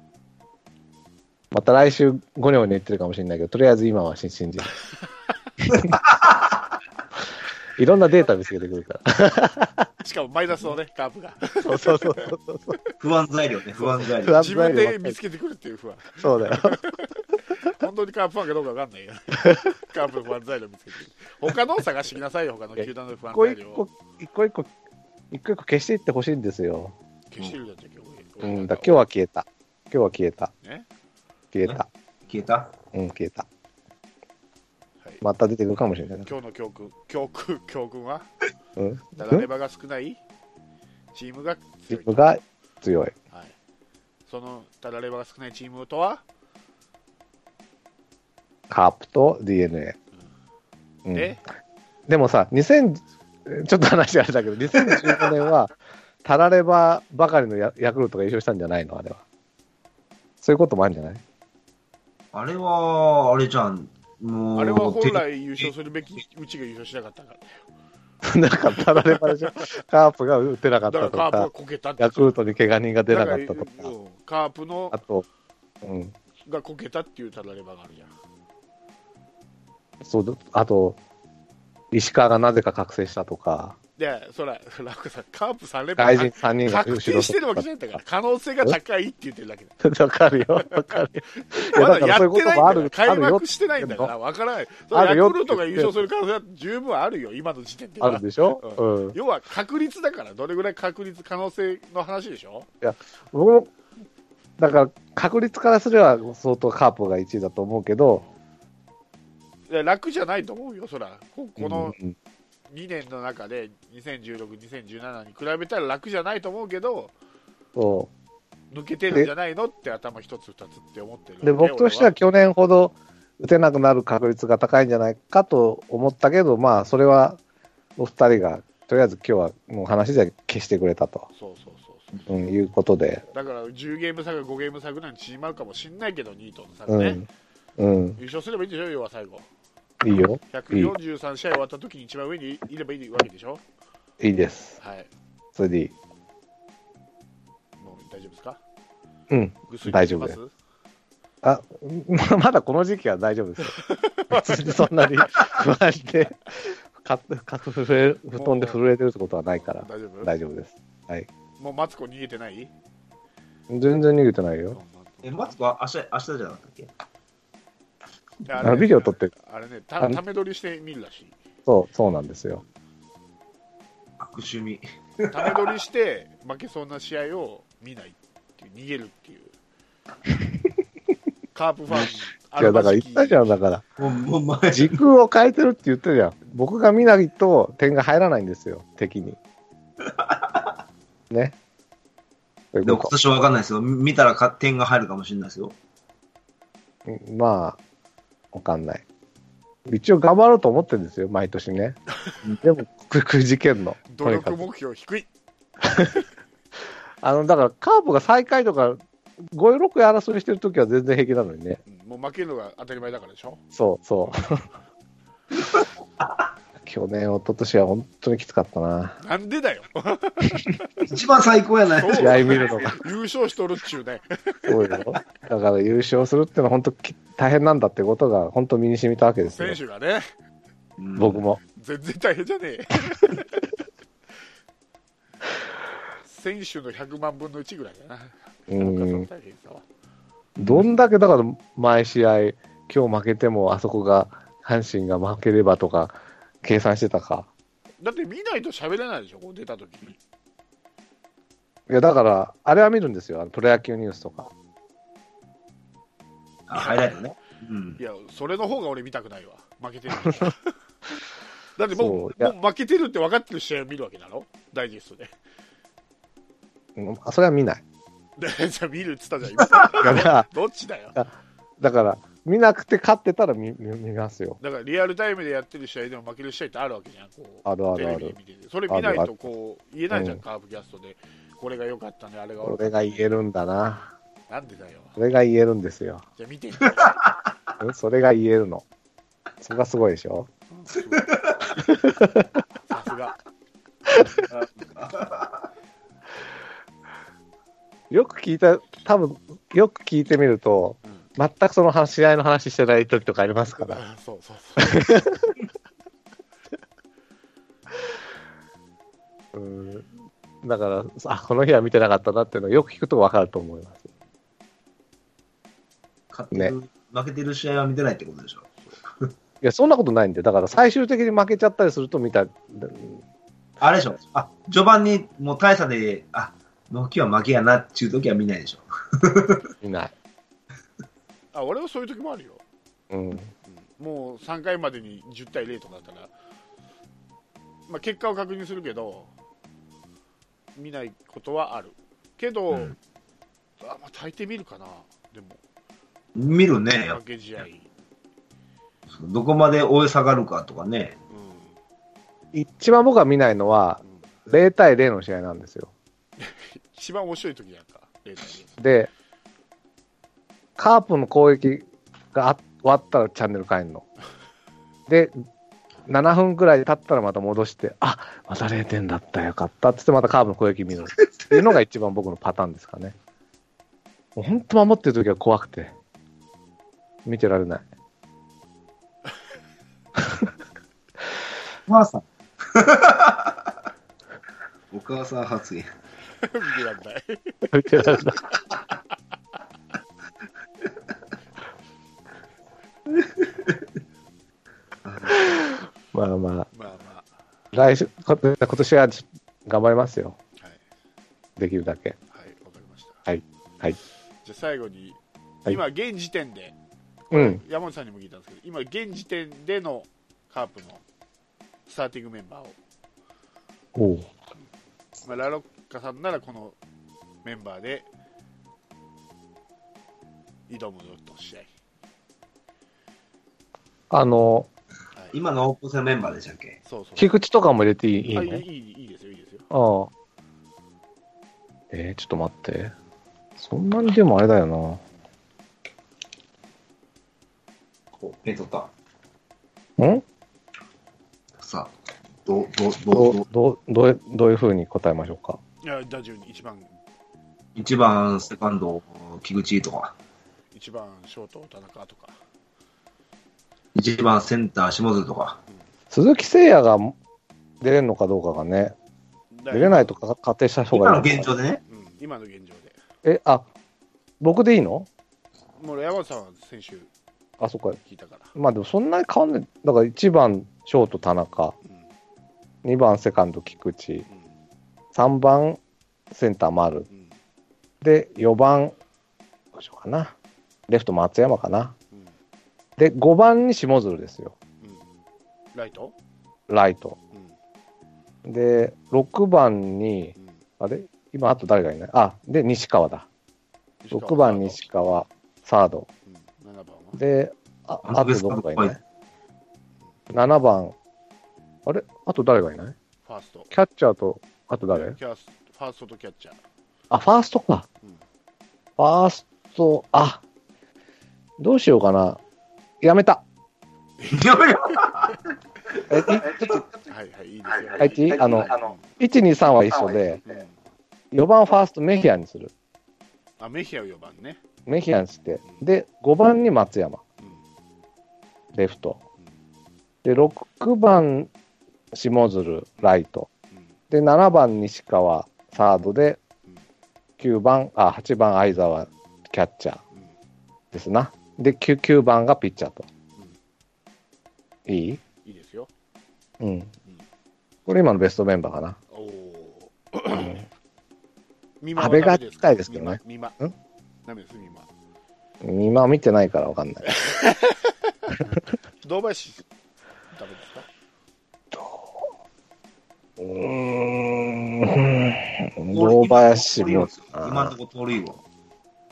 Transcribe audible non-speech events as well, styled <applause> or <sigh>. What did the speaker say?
また来週、ゴニョゴニョ言ってるかもしれないけど、とりあえず今は信信 <laughs> じる。いろんなデータ見つけてくるから。しかもマイナスのね、カープが。そうそうそうそうそう。不安材料ね、不安材不料。安自分で見つけてくるっていう <laughs> 不安。そうだよ。本当にカープファンかどうかわかん <laughs> ないよ。カープの不安材料見つけてくる。他のを探してきなさいよ、他の球団の不一安個材一料個を。、一個一個、一個一個消していってほしいんですよ。消してるじゃん、今日。うん、だから今日は消えた。今日は消えた。ね消えた。消えたうん、消えた。はいまた出てくるかもしれない。今日の教訓、教訓、教訓は、うん。だらればが少ないチームが強いチーム。が強い。はい、そのたらればが少ないチームとは、カープと DNA。うんで、でもさ、2000、ちょっと話あれだけど、2015年 <laughs> は、たらればばかりのヤヤクルトが優勝したんじゃないのあれは。そういうこともあるんじゃない <laughs> あれは、あれじゃん。もう、あれは本来優勝するべきうちが優勝しなかったから。なんか、たらればでしょ。カープが打てなかっだたとからカープがか、こけたってヤクルトに怪我人が出なかったとかだ、らうんカープのあと、うん、がこけたっていうたらればがあるじゃん。そうだ、あと、石川がなぜか覚醒したとか、で、そら、ラフさん、カープ3連外人覇3人が確定してるわけじゃないんだから、可能性が高いって言ってるだけだ。 <laughs> わかるよ、わか <laughs> るよ。いやまだだからやっそういうてことないんもだあかるら、あ開るよ幕してないんだから、わからない。それあるよヤクルトが優勝する可能性は十分あるよ、今の時点であは。るでしょ、うんうん、要は確率だから、どれぐらい確率、可能性の話でしょ僕も、だから確率からすれば相当カープが1位だと思うけど、いや楽じゃないと思うよ、そら。ここのうん2年の中で、2016、2017に比べたら楽じゃないと思うけど、そ抜けてるんじゃないのって頭一つ二つって思ってる、うで僕としては、去年ほど打てなくなる確率が高いんじゃないかと思ったけど、まあ、それはお二人が、とりあえず今日はもう話じゃ消してくれたと、そうそうそうそう。うん、いうことで、だから10ゲーム差が5ゲーム差ぐらいに縮まるかもしんないけど、2位との差うがん、ね、うん、優勝すればいいんでしょ、要は最後。いいよ、 143試合終わった時に一番上にいればいいわけでしょ。いいです、はい。それでいい。もう大丈夫ですかうん、ぐっすり大丈夫寝てますあ、ままだこの時期は大丈夫ですよ。別にそんなに不安で、かか震え布団で震えてるってことはないから、大丈夫大丈夫です。はい。もうマツコ逃げてない全然逃げてないそんよ。なえ、マツコは明日、明日じゃなかったっけいやああれのビデオ撮ってる。あれね、たあのため撮りして見るらしい。そう、そうなんですよ。悪趣味。ため撮りして負けそうな試合を見ないっていう、逃げるって <laughs> いう。カープファン、あいや、だから言ったじゃん、だから。もう、もう前、時空を変えてるって言ってるじゃん。僕が見ないと点が入らないんですよ、敵に。ね。そういでうもこ今と年はわかんないですよ。見たらか点が入るかもしれないですよ。うんまあ、わかんない。一応頑張ろうと思ってるんですよ、毎年 <laughs> ねうん。でも、く、くじけんの。努とにか力く。目標低い。あの、だから、カープが最下位とか、5位、6位争いしてるときは全然平気なのにね。うんもう負けるのが当たり前だからでしょ。そ <laughs> う、そう。去年、一昨年は本当にきつかったな。なんでだよ。一番最高やなそうい。試合見るのが。優勝しとるっちゅうね。そうよ。だから優勝するってのは本当き大変なんだってことが本当身に染みたわけですよ選。手がね、僕も。全然大変じゃねえ。選手の100万分の1ぐらいだな。うなんかそのん。大変さはどんだけだから毎試合、今日負けてもあそこが、阪神が負ければとか計算してたか。だって見ないと喋れないでしょ、こう出た時に。いや、だから、あれは見るんですよ。あのプロ野球ニュースとか。あハイライト <laughs> ね。うんい。や、それの方が俺見たくないわ。負 <laughs> けてるのに。だってもそういうやもう負けてるって分かってる試合を見るわけだろダイジェストで。 <laughs> うんあそれは見ない。で、じゃあ見るって言ったじゃん、今。だから、どっちだよ。だから見なくて勝ってたら見見見ますよ。だからリアルタイムでやってる試合でも負ける試合ってあるわけじゃん。こうあるあるあテレるビ。見てて。それ見ないあるとこう言えないじゃん、うんカーブキャストで。これが良かったね、あれが悪かこったれが言えるんだな。なんでだ <laughs> よ。これが言えるんですよ。じゃあ <laughs> 見てみて。うんそれが言えるの。そこがすごいでしょ。さすが。よく聞いた、多分よく聞いてみると、全くその話試合の話してない時とかありますから、あ <laughs> そうそうそう。うんだから、あこの日は見てなかったなっていうのをよく聞くと分かると思います。勝ってる負けてる試合は見てないってことでしょ。いや、そんなことないんで、だから最終的に負けちゃったりすると見た、うんあれでしょ。あ、序盤にもう大差で、あ、のきは負けやなっていう時は見ないでしょ。見ない。あ、俺はそういう時もあるよ。うん、もう3回までに10対0とかだったら、まあ、結果を確認するけど見ないことはあるけど、うんあまあ大抵見るかなでも見るね、やっ負け試合、うん、ぱどこまで追い下がるかとかね。一番僕が見ないのは、0対0の試合なんですよ。一番面白い時じゃんか0対0 <laughs> で、カープの攻撃があ終わったらチャンネル変えんの。で、7分くらい経ったらまた戻して、あまた0点だった、よかったってって、またカープの攻撃見るっていうのが一番僕のパターンですかね。もう本当守ってる時は怖くて、見てられない。お母 <laughs> さん。お母さん発言。見てらん <laughs> ない見てられない。 <laughs> まあまあ、まあま来週、こ今年はちょ頑張りますよ。あはいできるだけ。はいわかりましたはいはいじゃあ最後にはい今現時点で、うん。山本さんにも聞いたんですけど今現時点でのカープのスターティングメンバーをおうまあ、ラロッカさんならこのメンバーで挑むと試合、あの、はい、今のオープン戦メンバーでしたっけそうそう菊池とかも入れていいいいあのいいいいいいですよいいですよああ。えー、ちょっと待って。そんなにでもあれだよな。こうペン取った。んさあ、どう、どう、どう、どどうう、どう、どう、どういうふうに答えましょうか。いや打順に一番一番セカンド、菊池とか、一番ショート田中とか一番センター、下津とか、鈴木誠也が出れるのかどうかがね、出出れないとか仮定した方今のがいい現のか状でね、うん、今の現状でえ、あ、僕でいいのもう山本さんは先週あ、そっか。聞いたから、まあでもそんなに変わんない。だから1番、ショート、田中。うんうん2番、セカンド、菊池。3番、センター、う丸。んで、4番、どうしようかな。レフト、松山かな。うんで、5番に下鶴ですよ。うん、ライト、ライト。うんで、6番に、うんあれ今、あと誰がいないあ、で、西川だ。西川6番、西川、サード。うん、7番な。で、あアあンドレとスどこがいないカ ?7 番。あれあと誰がいないファースト。キャッチャーと、あと誰キャスファーストとキャッチャー。あ、ファーストか。うんファースト、あ、どうしようかな。やめた。やめろえ、いちょっはいはい、いいですよ。入っていいあのと、1、2、3は一緒で、うん4番ファーストメヒアにする。あ、メヒア4番ね。メヒアにして、で、5番に松山、うんうんレフト。で、6番、下鶴、ライト。うんで、7番、西川、サードでうん、 9番、あ、8番、相沢、キャッチャーうんうんですな。で、9, 9番がピッチャーと。いいいいですよ。うん。これ今のベストメンバーかな。おお。うん見安倍が近いですけどね。見ま。んダメです、見ま。今見てないからわかんない。堂林、ダメですかうーん。俺堂林も。今のとこ盗塁王。